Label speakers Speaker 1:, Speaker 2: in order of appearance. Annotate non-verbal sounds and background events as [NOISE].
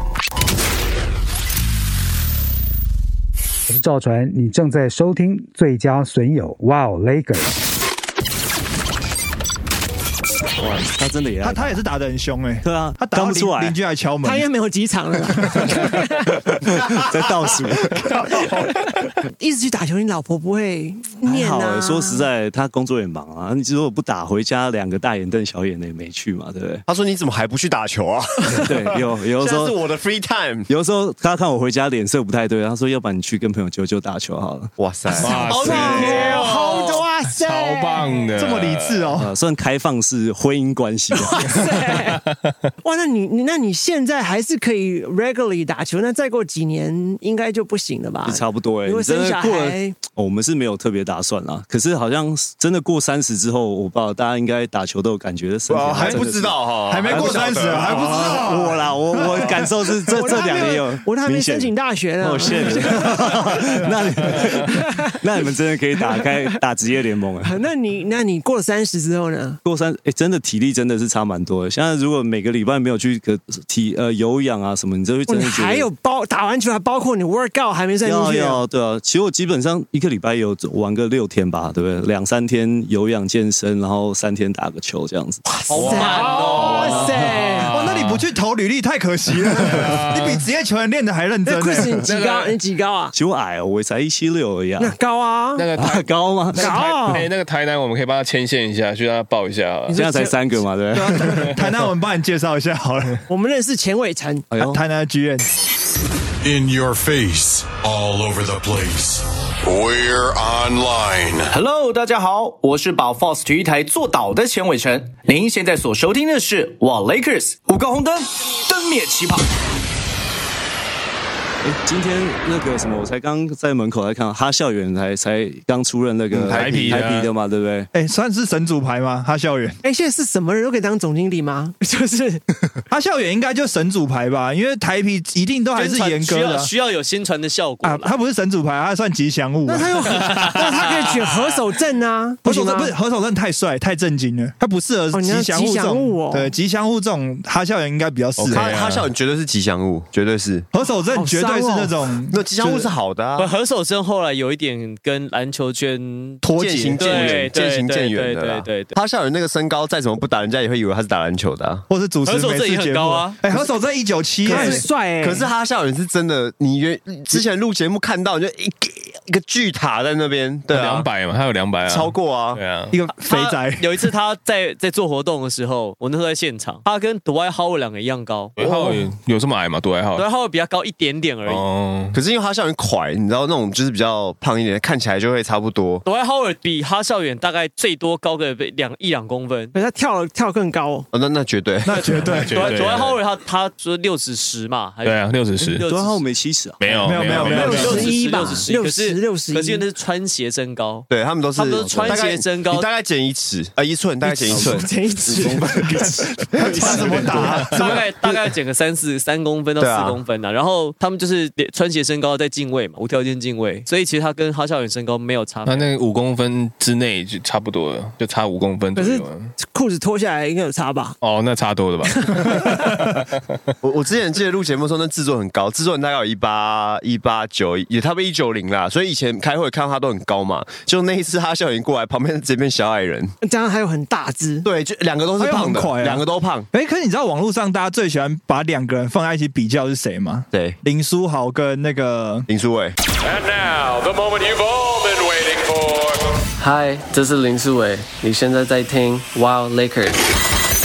Speaker 1: 我是赵传，你正在收听最佳损友哦 Wow Lager。
Speaker 2: 哇，他真的也爱
Speaker 3: 他他也是打得很凶哎，
Speaker 2: 对啊，
Speaker 3: 他打到
Speaker 2: 不出
Speaker 3: 邻
Speaker 2: 来
Speaker 3: 邻，居来敲门
Speaker 4: 他，应该没有几场了啦，
Speaker 2: [LAUGHS] 在倒数。
Speaker 4: [LAUGHS] 一直去打球，你老婆不会
Speaker 2: 还
Speaker 4: 念
Speaker 2: 好、欸
Speaker 4: 啊？
Speaker 2: 说实，在，他工作也忙啊。你如果不打回家，两个大眼瞪小眼的也没去嘛，对不对？
Speaker 5: 他说你怎么还不去打球啊？
Speaker 4: [LAUGHS]
Speaker 2: 对，有
Speaker 5: 现
Speaker 2: 有的
Speaker 5: 在
Speaker 2: 时
Speaker 5: 是
Speaker 2: 候，
Speaker 5: 我的 free time。
Speaker 2: 有的时候他看我回家脸色不太对，他说：“要不然你去跟朋友九九打球
Speaker 4: [LAUGHS]
Speaker 2: 好了。
Speaker 5: 哇塞，
Speaker 4: 好棒哦，好多
Speaker 3: 啊
Speaker 4: 哇塞，
Speaker 6: 超棒的，
Speaker 3: 这么理智哦。
Speaker 2: 呃，算开放式婚姻关系、啊，
Speaker 4: 哇！那你你那你现在还是可以 regularly 打球，那再过几年应该就不行了吧？
Speaker 2: 就差不多哎、
Speaker 4: 因为
Speaker 2: 你真
Speaker 4: 生
Speaker 2: 的
Speaker 4: 小
Speaker 2: 过了、
Speaker 4: 孩，
Speaker 2: 哦我们是没有特别打算啦。可是好像真的过三十之后，我不知道大家应该打球都有感觉的身体
Speaker 7: 哦
Speaker 5: 哇还
Speaker 2: 真的
Speaker 5: 不
Speaker 2: 是
Speaker 5: 知道哈，
Speaker 3: 还没
Speaker 5: 哦
Speaker 3: 过
Speaker 5: 不晓得
Speaker 3: 30啊还不知道
Speaker 2: 啊我啦，我我感受是这
Speaker 4: 我都
Speaker 2: 这
Speaker 4: 还
Speaker 2: 两
Speaker 4: 没
Speaker 2: 年
Speaker 4: 有
Speaker 2: 有，
Speaker 4: 我都还没
Speaker 2: 明显
Speaker 4: 申请大学呢。
Speaker 2: 哦，谢谢。 [LAUGHS] 那你 [LAUGHS] 那你们真的可以打开打职业联盟 [LAUGHS] 啊！
Speaker 4: 那你那你过了三十之后呢？
Speaker 2: 过山哎、诶真的体力真的是差蛮多的。现在如果每个礼拜没有去个体呃有氧啊什么，你就会
Speaker 4: 哇
Speaker 2: 真
Speaker 4: 你
Speaker 2: 的觉得
Speaker 4: 还有包打完球，还包括你 workout 还没算进
Speaker 2: 要
Speaker 4: 去哦。
Speaker 2: 要对啊。其实我基本上一个礼拜有玩个六天吧，对不对？两三天有氧健身，然后三天打个球这样子。
Speaker 4: 好哇塞！
Speaker 2: [LAUGHS]
Speaker 3: 哦，那你不去投履历太可惜了，你比职业球员练的还认
Speaker 4: 那
Speaker 3: 真
Speaker 4: Chris
Speaker 3: 欸。
Speaker 4: 你几高？你几高啊？
Speaker 2: 其实我矮哦，我才一七六而已
Speaker 4: 那
Speaker 2: 啊，
Speaker 4: 高啊！
Speaker 6: 那个
Speaker 2: 啊 [LAUGHS]
Speaker 6: 台
Speaker 2: 高吗？
Speaker 6: 那个台
Speaker 4: 搞
Speaker 6: 哎，那个台南我们可以帮他牵线一下，去让他报一下好了。
Speaker 2: 现在才三个嘛，对不对？
Speaker 3: 台南，我们帮你介绍一下好了。
Speaker 4: 我们认识钱伟成，
Speaker 2: 哎呦，
Speaker 3: 台南的剧院，
Speaker 8: In your face, all over the place. We're online.
Speaker 9: Hello，大家好，我是把 Fox 体育台做倒的钱伟成。您现在所收听的是哇 Lakers 五个红灯，灯灭起跑。
Speaker 2: 哎，今天那个什么，我才刚在门口来看哈校园才才刚出任那个
Speaker 6: 嗯台啤的
Speaker 2: 台啤的嘛，对不对？
Speaker 3: 哎，算是神主牌吗？哈校园，
Speaker 4: 哎、现在是什么人都可以当总经理吗？就是
Speaker 3: 哈校园应该就神主牌吧，因为台啤一定都还是
Speaker 7: 宣传
Speaker 3: 严格
Speaker 7: 需要
Speaker 3: 的
Speaker 7: 需要有宣传的效果
Speaker 3: 啊。
Speaker 7: 啦。
Speaker 3: 他不是神主牌，他算吉祥物啊。
Speaker 4: 那他又很，那他可以选何守正啊，
Speaker 3: 何守正不
Speaker 4: 不
Speaker 3: 是何守正太帅太震惊了，他不适合
Speaker 4: 哦你要
Speaker 3: 吉祥物
Speaker 4: 吉
Speaker 3: 这
Speaker 4: 祥物
Speaker 3: 种
Speaker 4: 哦。
Speaker 3: 对，吉祥物这种哈校园应该比较适合
Speaker 5: 他。他笑你绝对是吉祥物，啊绝对是。
Speaker 3: 何守正绝对是
Speaker 4: 哦
Speaker 3: 那种
Speaker 5: 那吉祥物是好的
Speaker 7: 不
Speaker 5: 啊，
Speaker 7: 何守正后来有一点跟篮球圈
Speaker 3: 脱
Speaker 5: 渐行
Speaker 3: 节，
Speaker 5: 渐
Speaker 7: 对
Speaker 5: 远，
Speaker 7: 对
Speaker 5: 渐行渐远的啦。
Speaker 7: 对对对对
Speaker 5: 他笑人那个身高再怎么不打，人家也会以为他是打篮球的啊。
Speaker 3: 或是主持
Speaker 7: 何守
Speaker 3: 每
Speaker 7: 正也
Speaker 3: 次
Speaker 7: 很
Speaker 3: 节目
Speaker 7: 高啊。
Speaker 3: 哎，何守正一九七，
Speaker 4: 他很帅哎、
Speaker 5: 可是哈笑人是真的，你原之前录节目看到，你就一个一个巨塔在那边，对啊，
Speaker 6: 两百嘛，他有两百啊，
Speaker 5: 超过啊，
Speaker 6: 对啊，
Speaker 3: 一个肥
Speaker 7: 他
Speaker 3: 宅。
Speaker 7: 有一次他在在做活动的时候，我那时候在现场，他跟 Dwight Howard 两个一样高哦
Speaker 6: 对号有这么矮吗？多矮号？
Speaker 7: ，Dwight Howard 比较高一点点而已。
Speaker 6: 哦，
Speaker 5: 可是因为哈笑人快，你知道那种就是比较胖一点，看起来就会差不多。
Speaker 7: Dwight Howard 比哈少远大概最多高个两一两公分。
Speaker 4: 可是他跳了跳更高、哦，
Speaker 5: 哦，那那绝对，
Speaker 3: 那绝
Speaker 6: [LAUGHS]
Speaker 3: 对
Speaker 6: 绝
Speaker 7: Dwight
Speaker 6: 对
Speaker 7: Dwight Howard 他他说六十十嘛，还
Speaker 6: 对啊，六十十，
Speaker 7: 六
Speaker 2: 多少
Speaker 7: 十
Speaker 2: 我没七十啊？
Speaker 6: 哦没有
Speaker 3: 没有没有没有
Speaker 7: 六
Speaker 4: 十一吧
Speaker 7: 六十
Speaker 4: 六
Speaker 7: 可
Speaker 4: 十
Speaker 7: 是
Speaker 4: 六十一
Speaker 7: 可是因为那是穿鞋身高，
Speaker 5: 对他们都是，
Speaker 7: 他们都是穿
Speaker 5: 大概
Speaker 7: 鞋增高
Speaker 5: 你大概减一尺，呃，一寸，大概减
Speaker 2: 哦
Speaker 5: 一寸。
Speaker 4: 这一次
Speaker 3: 他怎么打？
Speaker 7: [LAUGHS] 大概大概减个三四三公分到
Speaker 5: 对啊
Speaker 7: 四公分呐、然后他们就是连穿鞋身高在进位嘛，无条件进位，所以其实他跟哈少远身高没有差别。
Speaker 6: 那那个五公分之内就差不多了，就差五公分左右啊。
Speaker 4: 裤子脱下来应该有差吧？
Speaker 6: 哦，那差多了吧？
Speaker 5: 我我之前记得录节目的时候，那制作很高，制作人大概有一八一八九，也差不多一九零啦。所以以前开会看到他都很高嘛，就那一次哈笑人过来，旁边直接变小矮人。
Speaker 4: 加上还有很大只，
Speaker 5: 对，就两个都是胖的
Speaker 3: 哎呦很快，啊
Speaker 5: 两个都胖。
Speaker 3: [LAUGHS] 哎，可是你知道网络上大家最喜欢把两个人放在一起比较是谁吗？
Speaker 5: 对，
Speaker 3: 林书豪跟那个
Speaker 5: 林书伟，
Speaker 10: 嗨，这是林书伟，你现在在听 Wild Lakers。